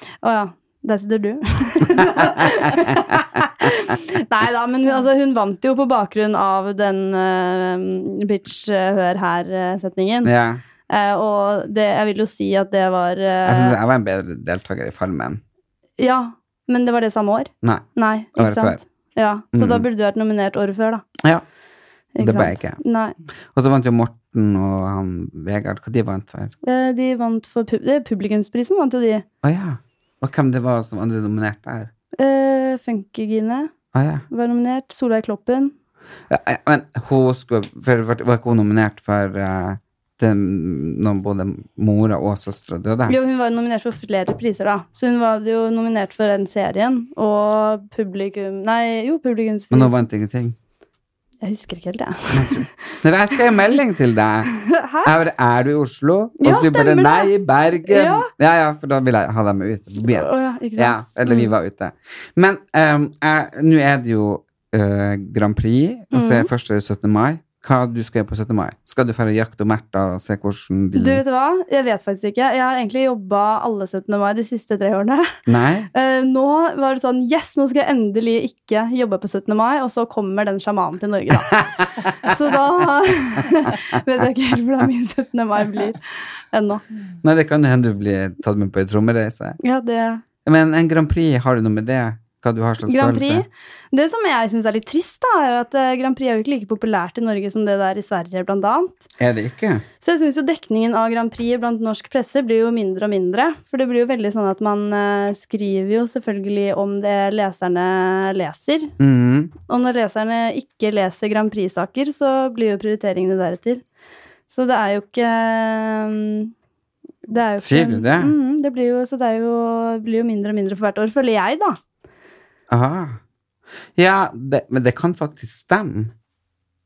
Å ja, der sitter du. Nei da, men hun- altså, hun vant jo på bakgrunn av den eh, bitch eh, hør her-setningen. Ja, Eh, og det, jeg vil jo si at det var eh, jeg syns jeg var en bedre deltaker i Farmen. Ja, men det var det samme år. Nei, Nei, ikke Året sant. Ja, så Mm. da burde du vært nominert året før, da. Ja. Ikke det ble jeg sant? ikke. Nei. Og så vant jo Morten og han Vegard. Hva de vant for? Eh, De vant for pub eh, Publikumsprisen vant jo de. Å ja. Og hvem det var som andre nominert der? Eh, Funkygine Å ja. var nominert. Solveig Kloppen. Ja, ja, Men hun skulle for, for, Var ikke hun nominert for eh, den, når både mora og søstera døde? Jo, hun var jo nominert for flere priser, da. Så hun var jo nominert for den serien og publikum Nei, jo, publikumspris. Men hun vant ingenting. Jeg husker ikke helt, jeg. Nei, jeg skrev melding til deg. Hæ? Jeg bare, er du i Oslo? Og Ja, du bare stemmer det. nei, i Bergen. Ja. Ja. ja, for da vil jeg ha dem ut. på byen. Å ja, ikke sant. Mm. Ja, eller vi var ute. Men ehm, jeg- nå er det jo eh, Grand Prix, og så er Mhm. først er det 17. mai. Hva du skal gjøre på 17. mai? Skal du dra og jakte og Märtha og se hvordan de Du, vet du hva? Jeg vet faktisk ikke. Jeg har egentlig jobba alle 17. mai de siste tre årene. Nei? Eh, nå var det sånn Yes, nå skal jeg endelig ikke jobbe på 17. mai, og så kommer den sjamanen til Norge, da. så da vet jeg ikke helt hvordan min 17. mai blir ennå. Nei, det kan jo hende du blir tatt med på ei trommereise. Ja, det Men en Grand Prix, har du noe med det Hva du har slags Grand Prix. følelse? Det som jeg syns er litt trist, da, er jo at eh, Grand Prix er jo ikke like populært i Norge som det det er i Sverige, blant annet. Er det ikke? Så jeg syns jo dekningen av Grand Prix blant norsk presse blir jo mindre og mindre. For det blir jo veldig sånn at man eh, skriver jo selvfølgelig om det leserne leser. Mhm. Og når leserne ikke leser Grand Prix-saker, så blir jo prioriteringene deretter. Så det er jo ikke um, det er jo ikke, Sier du det? Mhm, det blir jo, så det er jo, blir jo mindre og mindre for hvert år, føler jeg, da. Aha. Ja, det, men det kan faktisk stemme